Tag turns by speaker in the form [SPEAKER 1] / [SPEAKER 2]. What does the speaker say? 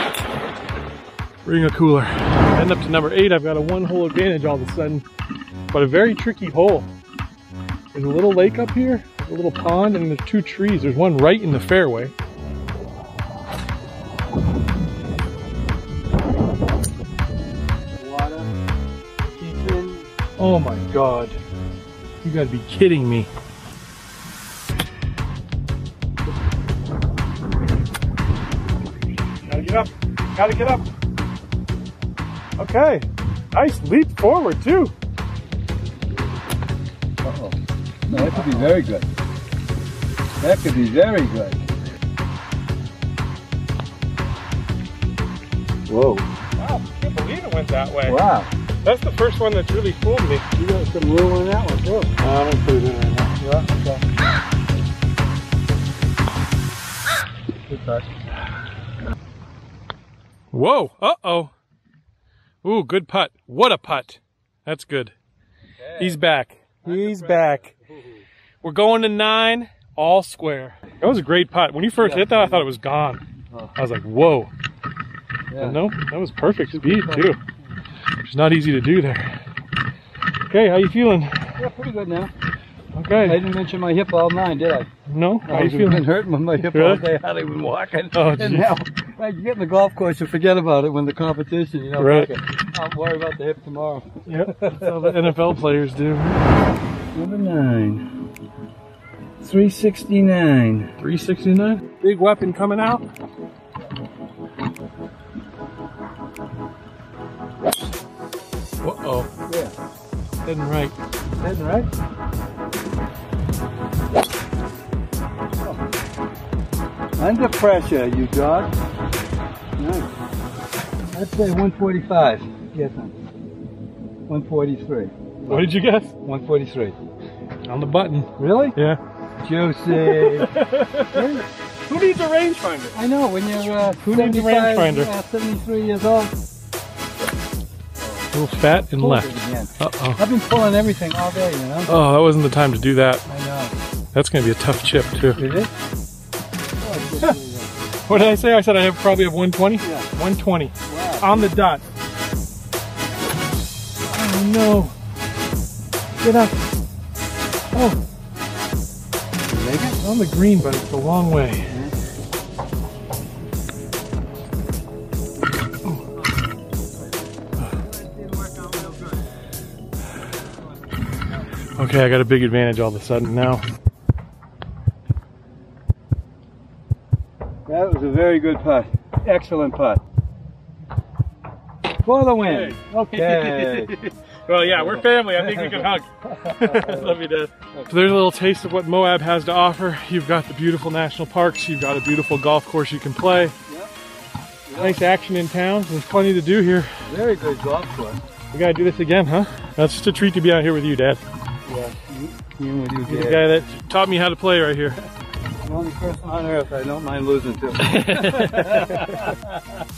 [SPEAKER 1] Bring a cooler. End up to number 8. I've got a one hole advantage all of a sudden, but a very tricky hole. There's a little lake up here, a little pond, and there's two trees. There's one right in the fairway. Oh my god. You gotta be kidding me. Gotta get up. Gotta get up. Okay. Nice leap forward too.
[SPEAKER 2] Uh-oh. No, that could be very good. That could be very good. Whoa.
[SPEAKER 1] Wow, I can't believe it went that way.
[SPEAKER 2] Wow.
[SPEAKER 1] That's the first one that's really fooled me.
[SPEAKER 2] You got some room on that one, too.
[SPEAKER 1] I'm gonna put it in right now.
[SPEAKER 2] Yeah, okay. Good touch.
[SPEAKER 1] Whoa, uh-oh. Ooh, good putt. What a putt. That's good. He's back. He's back. We're going to nine, all square. That was a great putt. When you first hit that, I thought it was gone.
[SPEAKER 2] Oh.
[SPEAKER 1] I was like, whoa.
[SPEAKER 2] Yeah.
[SPEAKER 1] No, that was perfect speed too. It's not easy to do there. Okay, how you feeling?
[SPEAKER 2] Yeah, pretty good now.
[SPEAKER 1] Okay.
[SPEAKER 2] I didn't mention my hip all nine, did I?
[SPEAKER 1] No, how you
[SPEAKER 2] I've been
[SPEAKER 1] feeling?
[SPEAKER 2] hurting with my hip all day. I haven't been walking.
[SPEAKER 1] Oh,
[SPEAKER 2] and
[SPEAKER 1] geez.
[SPEAKER 2] now, like, you get in the golf course, and forget about it when the competition, you know.
[SPEAKER 1] Right.
[SPEAKER 2] I'll worry about the hip tomorrow.
[SPEAKER 1] Yep, that's how the NFL players do.
[SPEAKER 2] Number nine. 369.
[SPEAKER 1] 369. Big weapon coming out. Heading right.
[SPEAKER 2] Heading right? Under pressure, you dog. Nice. I'd say 145. Yes, 143.
[SPEAKER 1] What did you guess?
[SPEAKER 2] 143.
[SPEAKER 1] On the button.
[SPEAKER 2] Really?
[SPEAKER 1] Yeah.
[SPEAKER 2] Juicy.
[SPEAKER 1] Who needs a rangefinder?
[SPEAKER 2] I know, when you're uh,
[SPEAKER 1] Who needs a
[SPEAKER 2] 75,
[SPEAKER 1] rangefinder?
[SPEAKER 2] uh, 73 years old.
[SPEAKER 1] A little fat and left. Uh-oh.
[SPEAKER 2] I've been pulling everything all day, you know?
[SPEAKER 1] Oh, that wasn't the time to do that.
[SPEAKER 2] I know.
[SPEAKER 1] That's going to be a tough chip, too.
[SPEAKER 2] Is it?
[SPEAKER 1] What did I say? I said I have probably have 120?
[SPEAKER 2] Yeah.
[SPEAKER 1] 120.
[SPEAKER 2] Wow.
[SPEAKER 1] On the dot. Oh, no. Get up. Oh.
[SPEAKER 2] You make it?
[SPEAKER 1] It's on the green, but it's a long way. Okay, I got a big advantage all of a sudden now.
[SPEAKER 2] That was a very good putt. Excellent putt. For the win. Okay.
[SPEAKER 1] Well, yeah, we're family. I think we can hug. Love you, Dad. So there's a little taste of what Moab has to offer. You've got the beautiful national parks. You've got a beautiful golf course you can play. Yep. Nice action in town. There's plenty to do here.
[SPEAKER 2] Very good golf course.
[SPEAKER 1] We gotta do this again, huh? That's just a treat to be out here with you, Dad.
[SPEAKER 2] Yeah, you you,
[SPEAKER 1] You're the guy that taught me how to play right here.
[SPEAKER 2] The only person on earth I don't mind losing to.